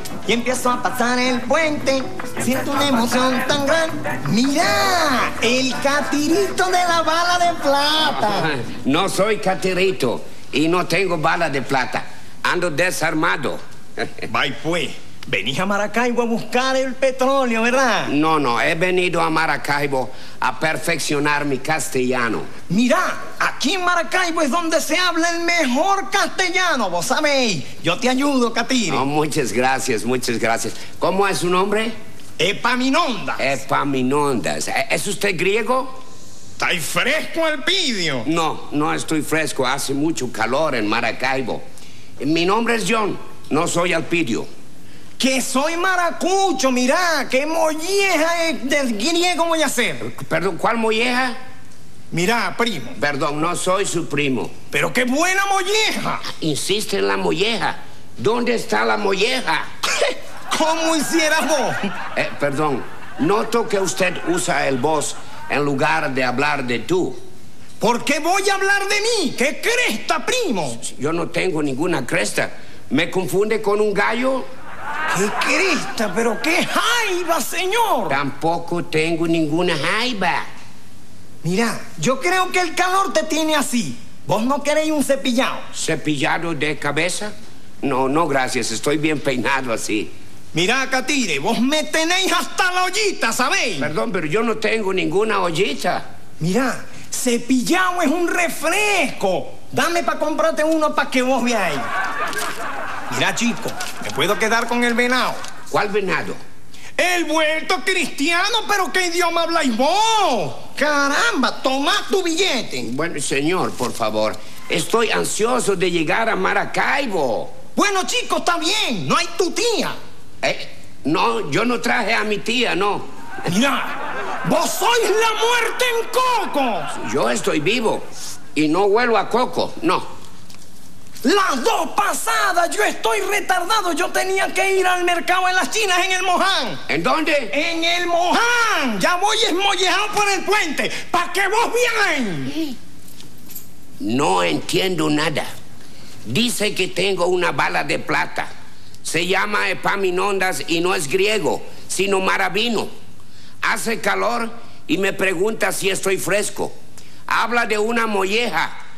y empiezo a pasar el puente, siento una emoción tan grande. ¡Mira! El catirito de la bala de plata. No soy catirito y no tengo bala de plata. Ando desarmado. Bye pues. Venís a Maracaibo a buscar el petróleo, ¿verdad? No, no, he venido a Maracaibo a perfeccionar mi castellano. Mira, aquí en Maracaibo es donde se habla el mejor castellano, vos sabéis. Yo te ayudo, Catire. Oh, muchas gracias, muchas gracias. ¿Cómo es su nombre? Epaminondas. Epaminondas. ¿E-, ¿Es usted griego? ¿Estáis fresco el pidio? No, no estoy fresco. Hace mucho calor en Maracaibo. Mi nombre es John. No soy Alpidio. Que soy maracucho, mira, qué molleja de griego voy a ser. Perdón, ¿cuál molleja? Mira, primo. Perdón, no soy su primo. Pero qué buena molleja. Insiste en la molleja. ¿Dónde está la molleja? ¿Cómo hiciera vos? Eh, perdón, noto que usted usa el vos en lugar de hablar de tú. ¿Por qué voy a hablar de mí? ¿Qué cresta, primo? Yo no tengo ninguna cresta. ¿Me confunde con un gallo? ¡Qué cresta! ¡Pero qué jaiba, señor! Tampoco tengo ninguna jaiba. Mira, yo creo que el calor te tiene así. ¿Vos no queréis un cepillado? ¿Cepillado de cabeza? No, no, gracias. Estoy bien peinado así. Mira, Catire, vos me tenéis hasta la ollita, ¿sabéis? Perdón, pero yo no tengo ninguna ollita. Mira, cepillado es un refresco. Dame para comprarte uno para que vos veáis. Mira, chico, me puedo quedar con el venado. ¿Cuál venado? El vuelto cristiano, pero ¿qué idioma habláis vos? Caramba, toma tu billete. Bueno, señor, por favor. Estoy ansioso de llegar a Maracaibo. Bueno, chico, está bien. No hay tu tía. ¿Eh? No, yo no traje a mi tía, no. Mira, vos sois la muerte en coco. Yo estoy vivo y no vuelvo a coco, no. Las dos pasadas, yo estoy retardado. Yo tenía que ir al mercado en las chinas en el Moján. ¿En dónde? En el Moján. Ya voy esmollejado por el puente. Para que vos veáis. No entiendo nada. Dice que tengo una bala de plata. Se llama Epaminondas y no es griego, sino maravino. Hace calor y me pregunta si estoy fresco. Habla de una molleja